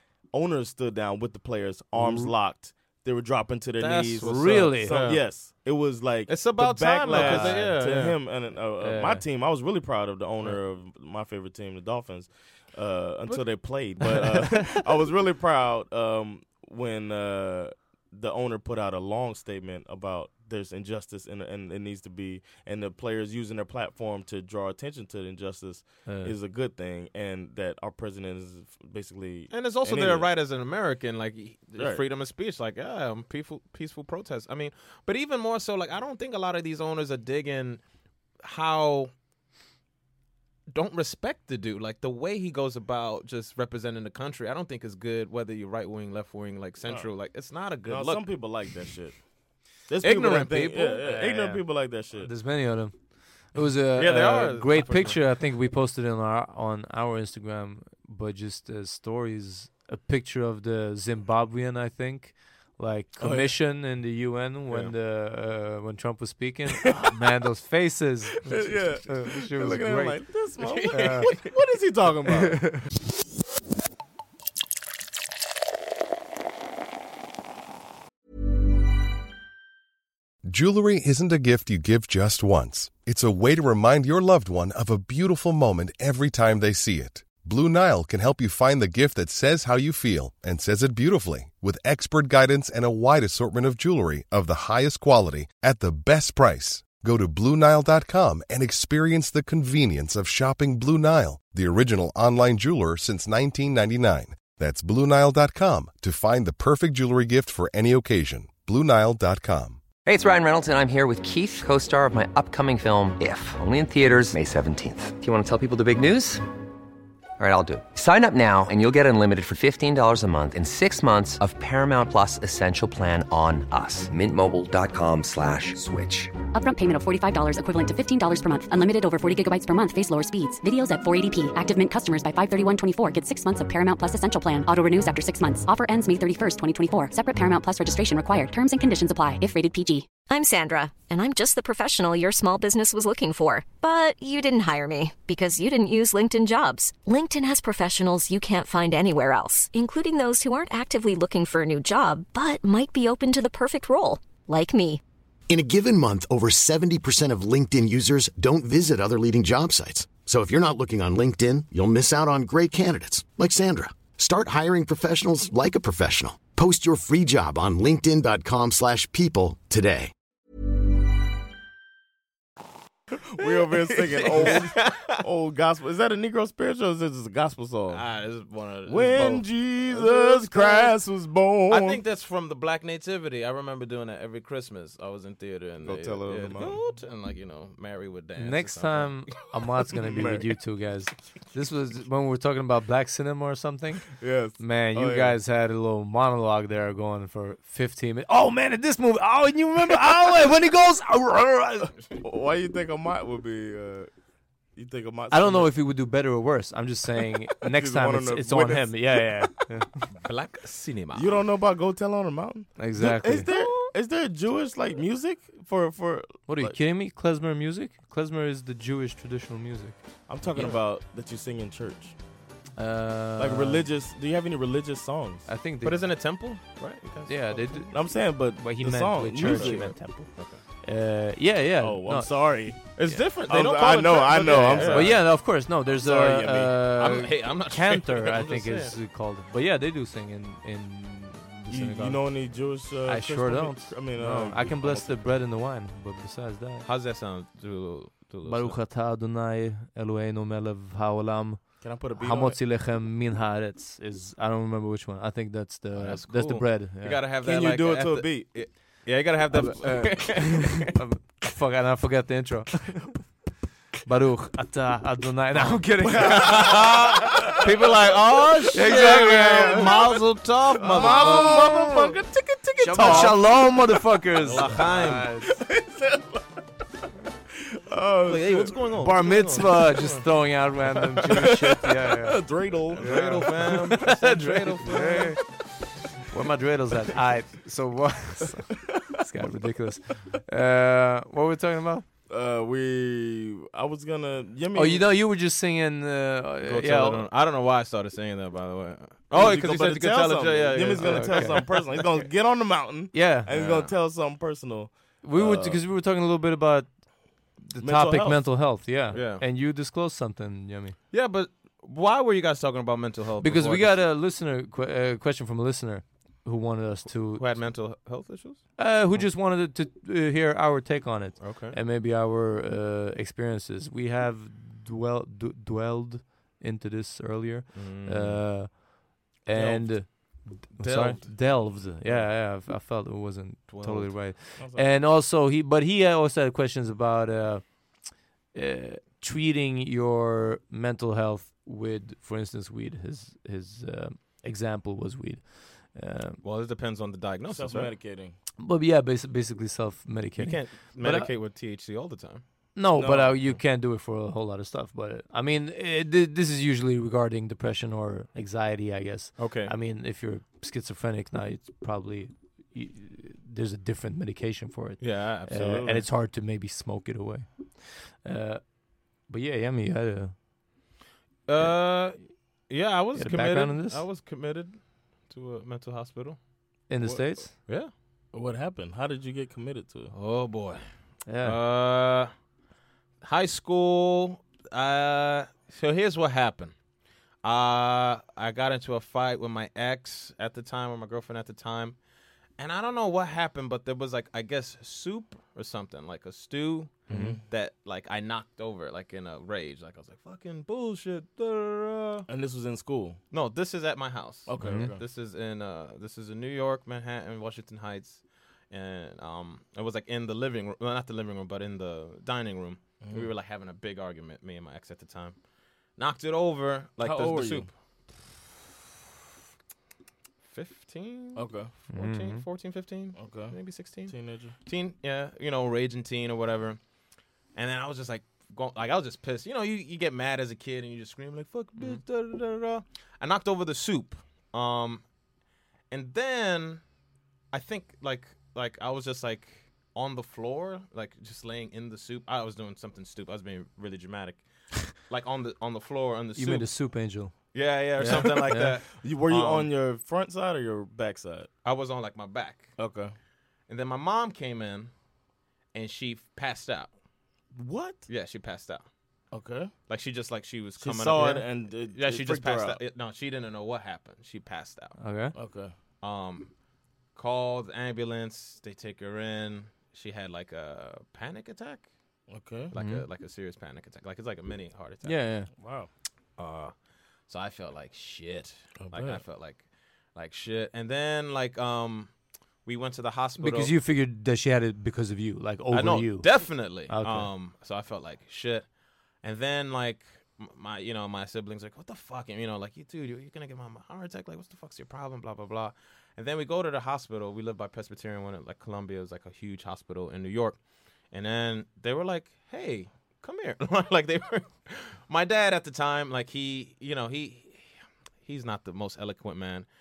Owners stood down with the players, arms locked. They were dropping to their That's knees. what's up. Really? So, Yeah. Yes, it was like It's about the time, though, 'cause backlash they- yeah, to yeah. him and uh, uh, my Yeah. team. I was really proud of the owner of my favorite team, the Dolphins, uh, until they played. But uh, I was really proud um, when uh, the owner put out a long statement about there's injustice and and it needs to be and the players using their platform to draw attention to the injustice is a good thing and that our president is basically And it's also an their idiot. right as an American, like y- the Right. freedom of speech, like yeah, um, peaceful peaceful protest. I mean, but even more so, like I don't think a lot of these owners are digging how don't respect the dude. Like the way he goes about just representing the country, I don't think is good. Whether you're right wing, left wing, like central, like it's not a good No, look. some people like that shit. There's Ignorant that think- people? yeah, yeah, Yeah, ignorant yeah. people like that shit. There's many of them. It was a, Yeah, there are. a great picture. I think we posted on our on our Instagram, but just uh, stories. A picture of the Zimbabwean, I think, like Oh, yeah. commission in the UN when the uh, when Trump was speaking. Ah, man, those faces. yeah. Uh, she They're was looking at him great. like, this mo- what, what- what is he talking about? Jewelry isn't a gift you give just once. It's a way to remind your loved one of a beautiful moment every time they see it. Blue Nile can help you find the gift that says how you feel and says it beautifully with expert guidance and a wide assortment of jewelry of the highest quality at the best price. Go to BlueNile.com and experience the convenience of shopping Blue Nile, the original online jeweler since 1999. That's BlueNile.com to find the perfect jewelry gift for any occasion. BlueNile.com. Hey, it's Ryan Reynolds, and I'm here with Keith, co star of my upcoming film, If, only in theaters, May 17th. Do you want to tell people the big news? All All right, I'll do it. Sign up now and you'll get unlimited for $15 a month in six months of Paramount Plus Essential Plan on us. Mintmobile.com slash switch. Upfront payment of $45 equivalent to $15 per month. Unlimited over 40 gigabytes per month. Face lower speeds. Videos at 480p. Active Mint customers by 531.24 get six months of Paramount Plus Essential Plan. Auto renews after six months. Offer ends May 31st, 2024. Separate Paramount Plus registration required. Terms and conditions apply if rated PG. I'm Sandra, and I'm just the professional your small business was looking for. But you didn't hire me because you didn't use LinkedIn jobs. LinkedIn has professionals you can't find anywhere else, including those who aren't actively looking for a new job but might be open to the perfect role, like me. In a given month, over 70% of LinkedIn users don't visit other leading job sites. So if you're not looking on LinkedIn, you'll miss out on great candidates like Sandra. Start hiring professionals like a professional. Post your free job on linkedin.com/people slash people today. We over here singing old, old gospel. Is that a Negro spiritual or is this a gospel song? Ah, this is one of this is when both. Jesus Christ was born. I think that's from the Black Nativity. I remember doing that every Christmas. I was in theater and Go they, tell her yeah, the mom. go t- and like you know, Mary would dance. or Next something. time, Ahmad's gonna be with you two guys. This was when we were talking about black cinema or something. Yes. Man, Oh, you yeah. guys had a little monologue there going for 15 minutes. Oh man, in this movie. Oh, and you remember? Oh, when he goes. Why you think a mot would be? Uh, you think a mot? I don't know if he would do better or worse. I'm just saying next Just time wanted it's, to it's on witness. him. Yeah, yeah. Black cinema. You don't know about Go Tell on the Mountain? Exactly. Is there is there Jewish like music for for? What are you like- kidding me? Klezmer music? Klezmer is the Jewish traditional music. I'm talking Yeah. about that you sing in church, Uh, like religious. Do you have any religious songs? I think. They, But isn't a temple, right? You guys- yeah, they do. I'm saying, but But he the meant song, with church. music. He meant temple. Okay. Uh, yeah, yeah. Oh, I'm no. sorry. It's different. They Oh, don't. I call it know, church, I but know, yeah, I'm yeah. sorry. But yeah, no, of course, no. There's Sorry, a Yemi. uh, I'm- hey, I'm not cantor, sure. I'm I just think is saying. called. But yeah, they do sing in in the You, synagogue. you know any Jewish? Uh, I sure Christian don't. music? I mean, No, uh, I can bless the bread and the wine, but besides that, How's that sound? Do, do Baruch atah Adonai Eloheinu Melech haolam Can I put a beat on it? hamotzi lechem min haaretz is I don't remember which one. I think that's the Oh, that's, that's the cool. bread. You yeah. gotta have that. Can you like, uh, do it to after- a beat? Yeah. Yeah, you gotta have that. Uh, fuck, and I forgot the intro. Baruch Ah. atah Adonai. No, I'm kidding. People like, oh shit, Exactly, yeah, yeah. Mazel tov, Motherfucker, motherfucker. ticket, ticket, Shabbat shalom, motherfuckers. Lachaim. Oh, Hey, what's going on? What's going Bar on? mitzvah, just throwing out random Jewish shit. Yeah, yeah. dreidel. Dreidel fam. Dreidel fam. Hey. Where my dreidels at? All right. So what? this guy ridiculous. Uh, what were we talking about? Uh, we. I was gonna. Yemi, Oh, you know, you were just singing. Uh, Go tell yeah. her- I don't know why I started saying that, by the way. Oh, Oh, because he said you could tell it. Yeah, yeah, yeah. Jimmy's gonna Oh, tell okay. something personal. He's gonna get on the mountain Yeah. and he's gonna tell something personal. uh, We were Uh, because we were talking a little bit about the Mental topic health. mental health. Yeah. Yeah. And you disclosed something, Yummy. Yeah, but why were you guys talking about mental health? Because before we I got a listener qu- uh, question from a listener who wanted us just- to who had mental health issues. uh, who just wanted to uh, hear our take on it. Okay. and maybe our uh, experiences. We have dwell d- dwelled into this earlier, Mm-hmm. Mm. uh, and uh, Delved. I'm sorry? Delved. delved. Yeah, yeah. I f- I, felt it wasn't totally Dwelled. right. Sounds like- And also, he but he also had questions about uh, uh, treating your mental health with, for instance, weed. His his uh, example was weed. Um, Well, it depends on the diagnosis, right? self-medicating. but yeah, basi- basically You self-medicating. can't But, uh, medicate with THC all the time. No, but No. uh, you can't do it for a whole lot of stuff. But uh, I mean, eh, thi- this is usually regarding depression or anxiety, I guess. Okay. I mean, if you're schizophrenic now, it's probably y there's a different medication for it, yeah, Uh, absolutely. and it's hard to maybe smoke it away. Uh, but yeah, Yemi, you had a Uh, yeah, I was had a committed. background in this? I was committed to a mental hospital. in the What- states. Yeah. What happened? How did you get committed to? it? Oh boy. Yeah, Uh, high school. Uh, so here's what happened. Uh, I got into a fight with my ex at the time, or my girlfriend at the time, and I don't know what happened, but there was like I guess soup or something, like a stew Mm-hmm. that like I knocked over, like in a rage. Like I was like fucking bullshit. da, da, da." And this was in school. No, this is at my house. Okay, Mm-hmm. okay. This is in uh this is in New York, Manhattan, Washington Heights. And um it was like in the living Mm-hmm. room well, not the living room, but in the dining room. We were like having a big argument, me and my ex at the time. knocked it over like How the, old the were you? soup. 15 Okay. 14 Mm-hmm. Mhm. 14 15 Okay. maybe 16 Teenager. teen yeah you know raging teen or whatever and then i was just like going like i was just pissed you know you, you get mad as a kid and you just scream like fuck bitch da, da, da, da, da. i knocked over the soup um and then i think like like i was just like on the floor like just laying in the soup i was doing something stupid i was being really dramatic like on the on the floor on the You soup made a soup angel. yeah yeah or Yeah. something like Yeah. that You- were you Um, on your front side or your back side? I was on like my back. Okay. And then my mom came in and she f- passed out. What? Yeah, she passed out. Okay. Like she just like she was She coming saw up. it Yeah. and it- Yeah, it she just freaked her passed out. out. Uh, Yeah, No, she didn't know what happened. She passed out. Okay. Okay. Um called the ambulance, they take her in. She had like a panic attack. Okay. Like a Mhm. like a serious panic attack. Like it's like a mini heart attack. Yeah, yeah. Wow. Uh so I felt like shit. I like I bet. felt like like shit. And then like um we went to the hospital Because you figured that she had it because of you, like over I know, you. Definitely. Okay. Um, so I felt like shit. And then like m- my, you know, my siblings like, what the fuck? And you know, like you dude, you- you're gonna give my mom a heart attack. Like, what's the fuck's your problem? Blah blah blah. And then we go to the hospital. We live by Presbyterian one, at, like Columbia is like a huge hospital in New York. And then they were like, hey, come here. like they were. My dad at the time, like he, you know, he, he's not the most eloquent man,